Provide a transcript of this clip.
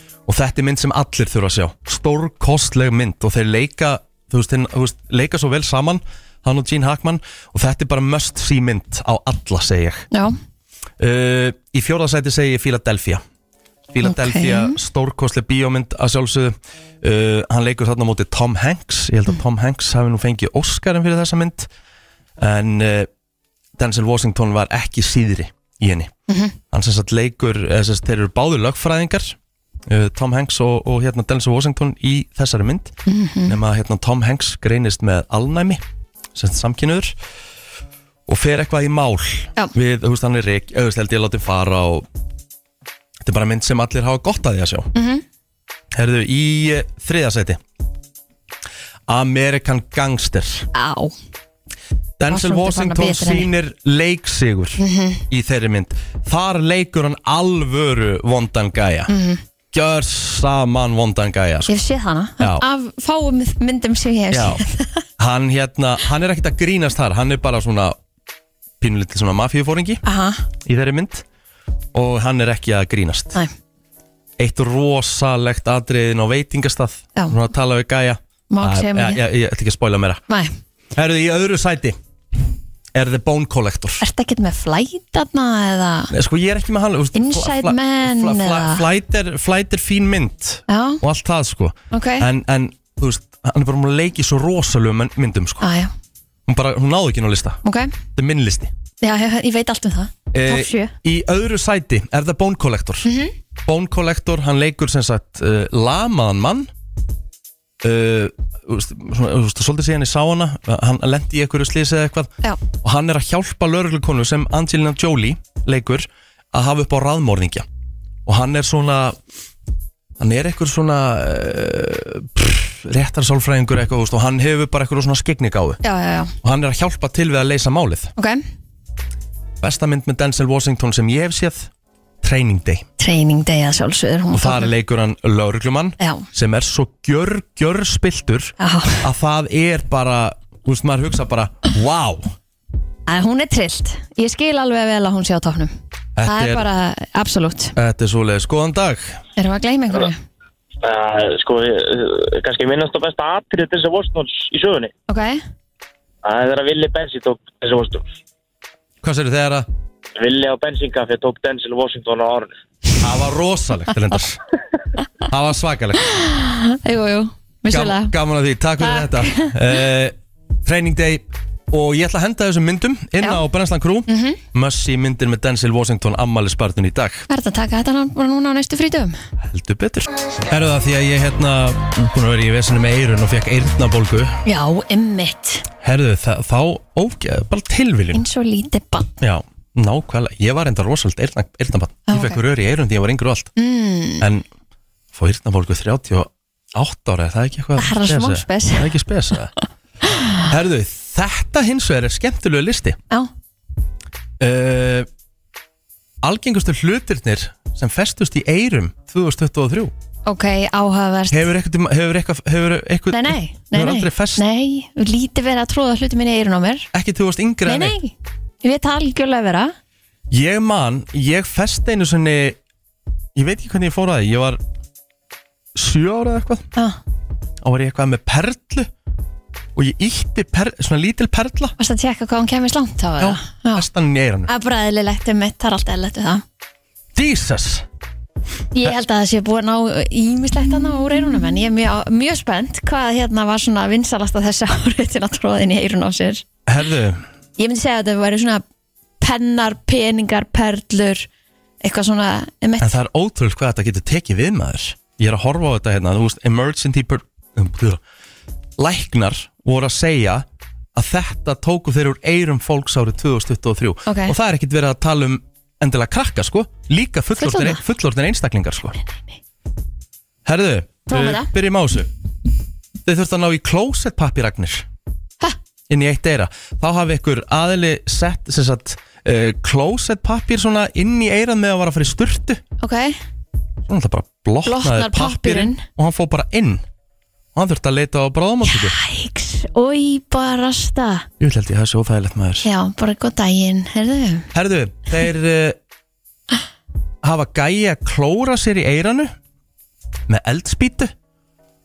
og þetta er mynd sem allir þurfa að sjá stórkostleg mynd og þeir leika þú veist, þeir, þú veist, leika svo vel saman hann og Gene Hackman og þetta er bara must see mynd á alla segi ég Já, uh, í fjórðasæti segi ég Philadelphia Philadelphia, okay. stórkostleg bíómynd að sjálfsögðu uh, hann leikur þarna á móti Tom Hanks ég held að Tom Hanks hafi nú fengið Óskarinn fyrir þessa mynd en uh, Denzel Washington var ekki síðri í henni hann sem sagt leikur, eða sem sagt þeir eru báður lögfræðingar uh, Tom Hanks og, og hérna Denzel Washington í þessari mynd nema að hérna Tom Hanks greinist með alnæmi sem sagt samkynniður og fer eitthvað í mál Já. við, þú veist, hann er reik, auðvist held ég látið fara og þetta er bara mynd sem allir hafa gott að því að sjá mm Mhm. Herðu, í uh, þriðasæti American Gangster á Denzel Var svolítið Washington bara betri henni. Mhm. sýnir leiksigur í þeirri mynd þar leikur hann alvöru vondan gæja Mhm. gjör saman vondan gæja sko. Ég sé hana Já. Af fáum myndum sem ég hef Já, séð. hann hérna hann er ekkert að grínast þar, hann er bara svona pínulítið svona mafíufóringi Aha, í þeirri mynd og hann er ekki að grínast næ, eitt rosalegt atriðin á veitingastað Já. svona að tala við gæja Má ekki Æ, segja mikið. ég, ég, ég ætla ekki að spóla meira næ Herðu í öðru sæti er The Bone Collector Ertu ekkert með flætarna eða Nei, sko ég er ekki með hann úst, Inside Man eða- flight, er, flight er fín mynd Já, og allt það sko ok en, en þú veist, hann er bara um að leiki svo rosalögum mynd- myndum sko Æja, hún, bara, hún náði ekki ná lista, ok þetta er minn listi Já, ég, ég veit allt um það Eh, Top 7 Í öðru sæti er það Bone Collector Bone Collector, hann leikur sem sagt uh, lamaðan mann uh, þú veist, svona, þú veist, svolítið síðan ég sá hana hann lendi í einhverju slísi eða eitthvað Já, og hann er að hjálpa lögreglukonu sem Angelina Jolie leikur að hafa upp á raðmorðingja og hann er svona hann er eitthvað svona uh, pff, réttarsálfræðingur eitthvað þú veist, og hann hefur bara eitthvað svona skegningáðu já, já, já, og hann er að hjálpa til við að leysa málið ok besta mynd með Denzel Washington sem ég hef séð Training Day Training Day að sjálfsögur og þar leikur hann lögreglumann Já, sem er svo gjör, gjör spiltur já, að það er bara þú veist maður hugsa bara, wow að hún er trillt Ég skil alveg vel að hún sé á topnum þetta Það er, er bara, absolutt þetta er svoleiðis, góðan dag Erum við að gleyma einhverju? Uh, sko, eh, kannski minnast á besta atrið þessi Vostons í sögunni. Ok, Það er þegar að Willi Bensi tók þessi Vostons. Hvað sér þegar að Willi á bensinkafi tók Denzel Washington á árunni. það var rosalegt Lindar. Það var svakalegt jú, jú, Gam, vissulega Gaman að því, takk fyrir þetta uh, Training Day og ég ætla að henda þessum myndum inn Já. Mhm. á Brennslan Crew mm -hmm. Mössi myndir með Denzel Washington ammælisbarnun í dag Það er þetta að taka þetta nú- bara núna á næstu frítum heldur betur Herðu það því að ég hérna búin að vera í vesinu með eirun og fekk eirnabólgu Já, emmitt Herðu það, þá ógeð, bara tilviljun Eins og lítið bann Já, nákvæmlega, ég var enda rosald eirnabann, Já, ég fekk ok. rör í eirun því ég var yngur og allt mm, en fá eirnabólgu 38 ára, er það ekki eitthvað Það er spes, smá eða? spes. Það er ekki spes eða? Herðu, þetta hins vegar er skemmtilegu listi Já, uh, Algengustu hlutirnir sem festust í eirum 2023 ok, áhugaverst Hefur eitthvað, hefur eitthvað, hefur eitthvað Nei, nei, nei, Hefur aldrei nei, fest nei Lítið verið að tróða hluti minni í eyrun á mér ekki til þú varst yngri Nei, en nei, ég veit það algjörlega vera ég ég man, ég fest einu sinni ég veit ekki hvernig ég fór að því ég var sjö ára eða eitthvað Já, og var ég eitthvað með perlu og ég ítti per, svona lítil perla Varst að tjekka hvað hún kemist langt þá Já, eða? festan í eirannu Það er bara eðlilegt um mitt, það er alltaf eðlilegt við það Jesus! Ég held að það sé búið að ná ímislegt að ná úr eyrunum en ég er mjög, mjög spennt hvað hérna var svona vinsalasta þessi árið til að tróða inn í eyrun á sér. Herðu, Ég myndi segja að þetta væri svona pennar, peningar, perlur, eitthvað svona um en það er ótrúlega hvað þetta getur tekið við maður Ég er að horfa á þetta hérna, þú veist, emergency per, um, blöð. Læknar voru að segja að þetta tóku þeir úr eirum fólks árið 2023 Ok. Og það er ekkit verið að tala um endilega krakka, sko Líka fullorðin, Fullorðna? fullorðin einstaklingar, sko Herðu, Prófum uh, þetta. byrjum á þessu Þau þurft að ná í klósettpapiragnir Ha? inn í eitt eira Þá hafi ykkur aðili sett sem sagt, uh, klósettpapir svona inn í eirað með að vara að fara í sturtu Ok, Svo náttúrulega bara blotnaði Blotnar pappirinn pappírinn. og hann fór bara inn og hann þurfti að leita á bráðamáttöku æks, oi, barasta. Ég vil held ég að það sé óþægilegt maður Já, bara góð daginn, herðu. Herðu, þeir uh, hafa gæja klóra sér í eiranu með eldspýtu